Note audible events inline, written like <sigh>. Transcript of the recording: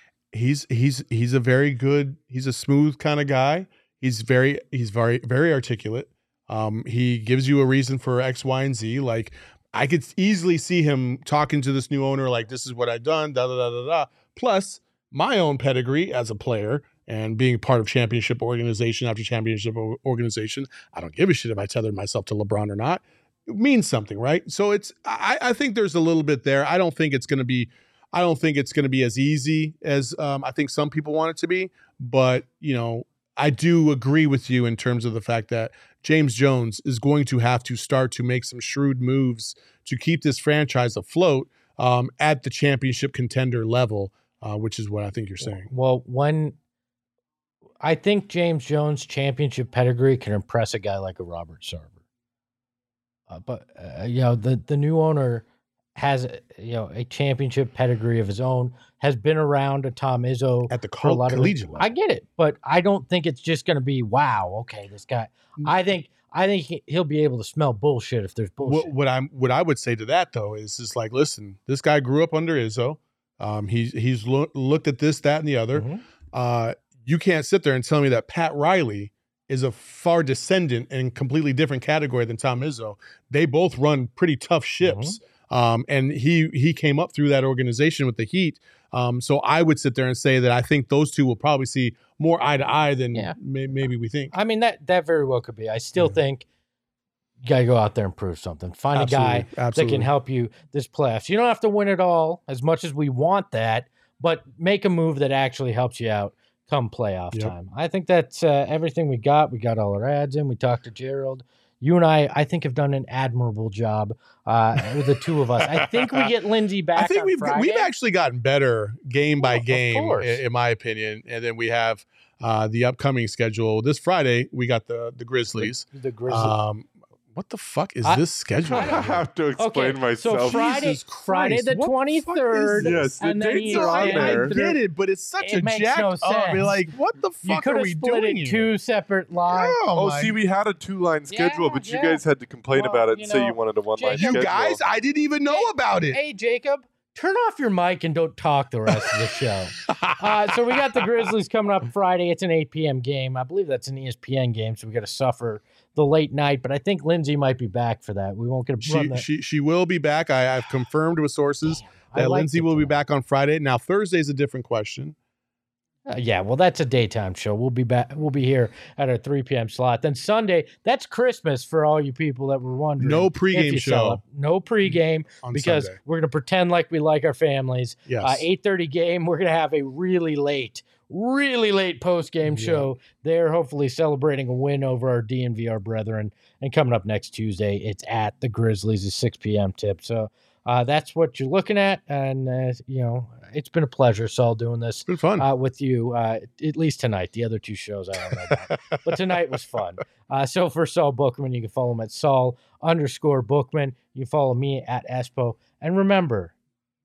He's he's he's a very good. He's a smooth kind of guy. He's very he's very very articulate. Um, he gives you a reason for X, Y, and Z. Like I could easily see him talking to this new owner like, "This is what I've done." Da da da da da. Plus, my own pedigree as a player and being part of championship organization after championship organization, I don't give a shit if I tethered myself to LeBron or not. It means something, right? So it's I, I think there's a little bit there. I don't think it's going to be I don't think it's going to be as easy as um, I think some people want it to be. But you know, I do agree with you in terms of the fact that James Jones is going to have to start to make some shrewd moves to keep this franchise afloat um, at the championship contender level, uh, which is what I think you're saying. Well, when I think James Jones' championship pedigree can impress a guy like a Robert Sarver. Uh, but uh, you know the the new owner has you know a championship pedigree of his own, has been around a Tom Izzo At the for a col- lot of collegiate level. I get it, but I don't think it's just going to be wow. Okay, this guy. Mm. I think I think he, he'll be able to smell bullshit if there's bullshit. What, what I'm what I would say to that though is is like, listen, this guy grew up under Izzo. Um, he's he's loo- looked at this, that, and the other. Mhm. Uh, you can't sit there and tell me that Pat Riley is a far descendant and completely different category than Tom Izzo. They both run pretty tough ships. Um, and he he came up through that organization with the Heat. Um, so I would sit there and say that I think those two will probably see more eye to eye than Yeah. may, maybe we think. I mean that that very well could be. I still Yeah. think you got to go out there and prove something. Find a guy Absolutely, that can help you this playoffs. You don't have to win it all as much as we want that, but make a move that actually helps you out come playoff Yep. time. I think that's uh, everything we got. We got all our ads in. We talked to Gerald. You and I, I think, have done an admirable job uh, with the two of us. I think we get Lindsay <laughs> back. I think we've Friday. we've actually gotten better game by Well, game, i- course. in, my opinion. And then we have uh, the upcoming schedule. This Friday we got the the Grizzlies. the Grizzlies. Um, what the fuck is I- this schedule? <laughs> I have to explain okay, myself. so Friday, Friday the what twenty the fuck third. is Yes, the and dates you are on stand I there. through- get it, but it's such It a makes jacked no up. I mean, sense. like, what the You fuck could are have we split doing it two separate lines. Oh, my- see, we had a two-line schedule, Yeah, but you yeah. guys had to complain Well, about it you and say you wanted a one-line you guys, I didn't even know about it. Hey, Jacob, turn off your mic and don't talk the rest of the <laughs> show. Uh, so we got the Grizzlies coming up Friday. It's an 8 p.m. game. I believe that's an ESPN game, so we got to suffer the late night. But I think Lindsay might be back for that. We won't get a she, she she will be back. I, I've confirmed with sources I that liked Lindsay will be back on Friday. Now Thursday's a different question. Uh, yeah, well, that's a daytime show. We'll be back. We'll be here at our 3 p.m. slot. Then Sunday, that's Christmas for all you people that were wondering. No pregame show. No pregame on because Sunday. we're going to pretend like we like our families. Yes. Uh, 8:30 game. We're gonna have a really late, really late post game Yeah. show. They're hopefully celebrating a win over our DNVR brethren. And coming up next Tuesday, it's at the Grizzlies, a 6 p.m. tip. So uh, that's what you're looking at. And uh, you know, it's been a pleasure, Saul, doing this It's been fun. uh, with you. Uh, at least tonight. The other two shows I don't know about, <laughs> but tonight was fun. Uh, so for Saul Bookman, you can follow him at Saul underscore Bookman. You can follow me at Espo. And remember,